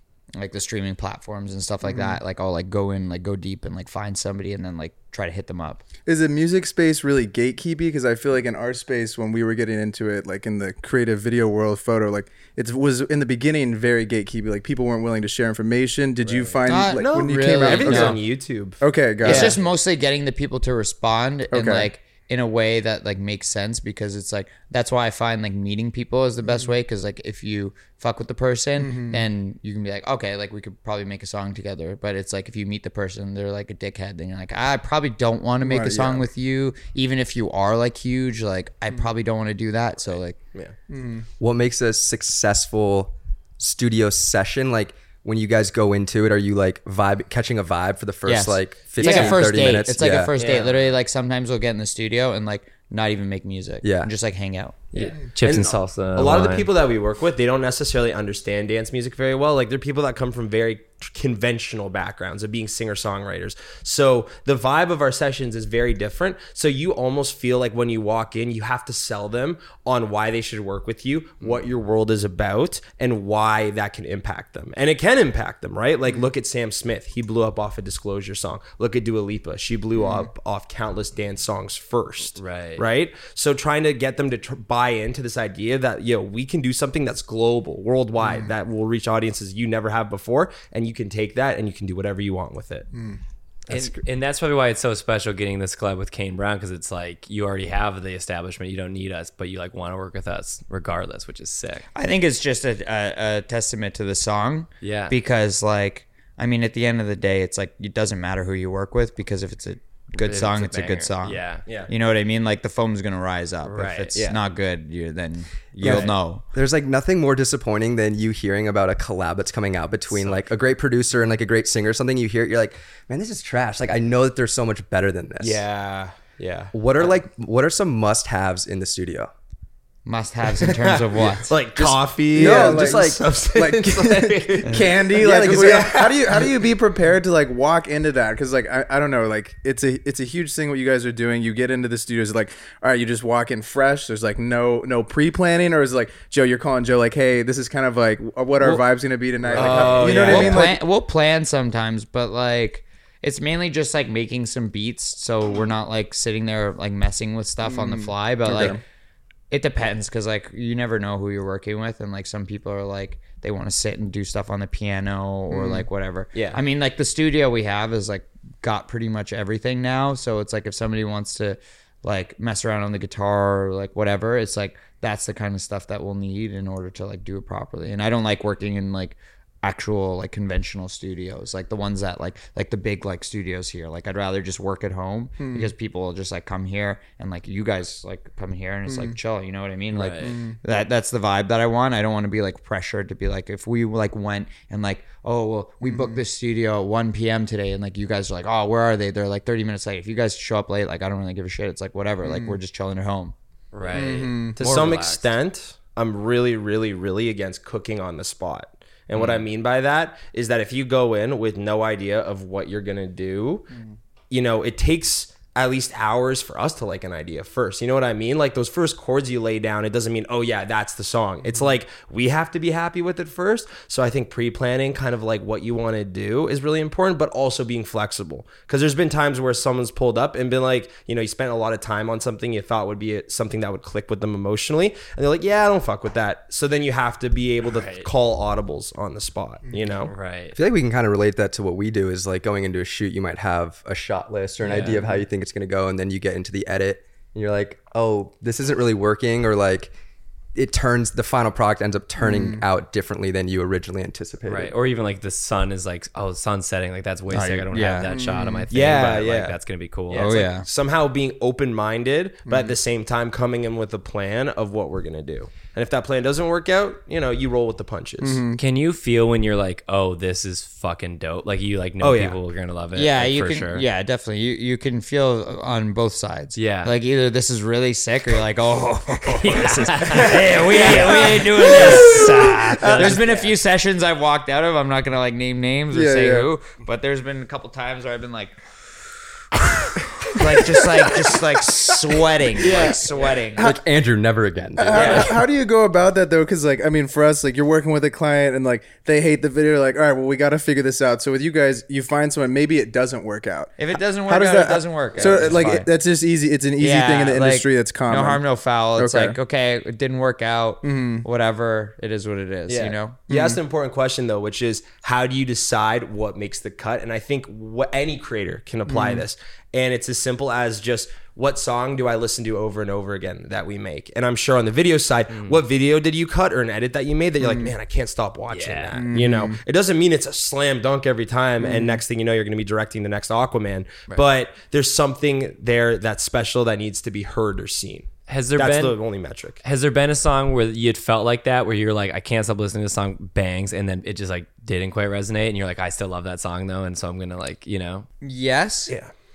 like the streaming platforms and stuff like that. Like I'll like go in, like go deep and like find somebody and then like try to hit them up. Is the music space really gatekeepy? Because I feel like in our space, when we were getting into it, like in the creative video world, photo, like it was in the beginning very gatekeepy. Like people weren't willing to share information. Did you find Uh, like no, when you really. came out? everything's okay. on YouTube. Okay, got It's it. just mostly getting the people to respond and like in a way that like makes sense because it's like that's why I find like meeting people is the best Mm-hmm. way because like if you fuck with the person then you can be like okay like we could probably make a song together but it's like if you meet the person they're like a dickhead then you're like I probably don't want to make Right, a song yeah. with you even if you are like huge like I Mm. probably don't want to do that so like Yeah. What makes a successful studio session? Like when you guys go into it, are you like vibe catching a vibe for the first Yes. like it's 15, like a first 30 date minutes? it's like Yeah. a first date literally like sometimes we'll get in the studio and like not even make music Yeah. and just like hang out Chips and, And salsa. a lot of the people that we work with they don't necessarily understand dance music very well like they're people that come from very conventional backgrounds of being singer songwriters. So the vibe of our sessions is very different. So you almost feel like when you walk in, you have to sell them on why they should work with you, what your world is about, and why that can impact them. And it can impact them, right? Like look at Sam Smith. He blew up off a disclosure song. Look at Dua Lipa. She blew mm-hmm. up off countless dance songs first. Right. Right. So trying to get them to tr- buy into this idea that, yo, we can do something that's global, worldwide, mm. that will reach audiences you never have before. And you can take that and you can do whatever you want with it. Hmm. and, and that's probably why it's so special getting this collab with Kane Brown because it's like you already have the establishment, you don't need us, but you like want to work with us regardless, which is sick. I think it's just a, a, a testament to the song. Yeah. Because like, I mean, at the end of the day, it's like it doesn't matter who you work with because if it's a good If song, it's it's a a, good song. Yeah. Yeah. You know what I mean? Like the foam's gonna rise up. Right. If it's Yeah. not good, you then you'll know. There's like nothing more disappointing than you hearing about a collab that's coming out between like a great producer and like a great singer or something. You hear it, you're like, man, this is trash. Like I know that there's so much better than this. Yeah. Yeah. What are like what are some must haves in the studio? Must haves in terms of what? Like coffee. No, and, just like- substance. like candy Yeah, like, like, yeah. how do you how do you be prepared to like walk into that because like I, I don't know like it's a it's a huge thing what you guys are doing you get into the studios like all right you just walk in fresh there's like no no pre-planning or is it like joe you're calling joe like hey this is kind of like what our vibes gonna be tonight like, how- oh, you know what i we'll mean plan, like we'll plan sometimes, but like it's mainly just like making some beats, so we're not like sitting there like messing with stuff on the fly. But like it depends because like you never know who you're working with, and like some people are like they want to sit and do stuff on the piano or mm-hmm. like whatever. Yeah. I mean like the studio we have is like got pretty much everything now, so it's like if somebody wants to like mess around on the guitar or like whatever, it's like that's the kind of stuff that we'll need in order to like do it properly. And I don't like working in like actual like conventional studios like the ones that like like the big like studios here. Like i'd rather just work at home hmm. because people will just like come here and like you guys like come here and it's like hmm. chill you know what i mean? Like mm. that that's the vibe that i want. I don't want to be like pressured to be like if we like went and like oh well we booked hmm. this studio at 1 p.m today and like you guys are like oh where are they? They're like 30 minutes late. If you guys show up late like i don't really give a shit. It's like whatever. Like we're just chilling at home. Right. Mm-hmm. to More some relaxed. extent, I'm really, really, really against cooking on the spot. And what I mm. mean by that is that if you go in with no idea of what you're gonna do, mm. you know, it takes at least hours for us to like an idea first. You know what I mean? Like those first chords you lay down, it doesn't mean, oh yeah, that's the song. It's mm-hmm. like we have to be happy with it first. So I think pre-planning kind of like what you want to do is really important, but also being flexible. Because there's been times where someone's pulled up and been like, you know, you spent a lot of time on something you thought would be something that would click with them emotionally, and they're like, yeah, I don't fuck with that. So then you have to be able to call audibles on the spot. You know? Right. I feel like we can kind of relate that to what we do is like going into a shoot, you might have a shot list or an idea of how you think it's going to go. And then you get into the edit and you're like, oh, this isn't really working. Or like it turns, the final product ends up turning mm. out differently than you originally anticipated. Right. Or even like the sun is like, oh, the sun's setting. Like that's way sick. I don't yeah. have that shot on my thing. Yeah, but, yeah. Like, that's gonna be cool. Yeah, Oh, it's like yeah. somehow being open minded, but at the mm-hmm. same time coming in with a plan of what we're gonna do. And if that plan doesn't work out, you know, you roll with the punches. Mm-hmm. Can you feel when you're like, oh, this is fucking dope? Like you like know Oh, yeah. people are gonna love it. Yeah, like, you for can. sure. Yeah, definitely. You you can feel on both sides. Yeah. like either this is really sick, or you're like, oh, this is, hey, we ain't, we ain't doing this. There's been a few sessions I've walked out of. I'm not gonna like name names or Yeah, say yeah. who, but there's been a couple times where I've been like. Like just like just like sweating, like sweating. Like Andrew, never again. dude. how, how do you go about that though? Because like, I mean, for us, like, you're working with a client and like they hate the video. Like, all right, well, we got to figure this out. So with you guys, you find someone. Maybe it doesn't work out. If it doesn't work out, it doesn't work. So out. Like, it, that's just easy. It's an easy thing in the like, industry. that's common. No harm, no foul. It's Okay. like okay, it didn't work out. Mm-hmm. Whatever, it is what it is. You know. You asked mm-hmm. an important question though, which is how do you decide what makes the cut? And I think what any creator can apply mm-hmm. this. And it's as simple as just what song do I listen to over and over again that we make? And I'm sure on the video side, mm. what video did you cut or an edit that you made that you're like, mm. man, I can't stop watching Yeah. that. You know, mm-hmm. it doesn't mean it's a slam dunk every time. And mm-hmm. next thing you know, you're going to be directing the next Aquaman. But there's something there that's special that needs to be heard or seen. Has there That's been the only metric. has there been a song where you'd felt like that where you're like, I can't stop listening to the song bangs and then it just like didn't quite resonate and you're like, I still love that song though, and so I'm gonna like, you know. Yes. Yeah.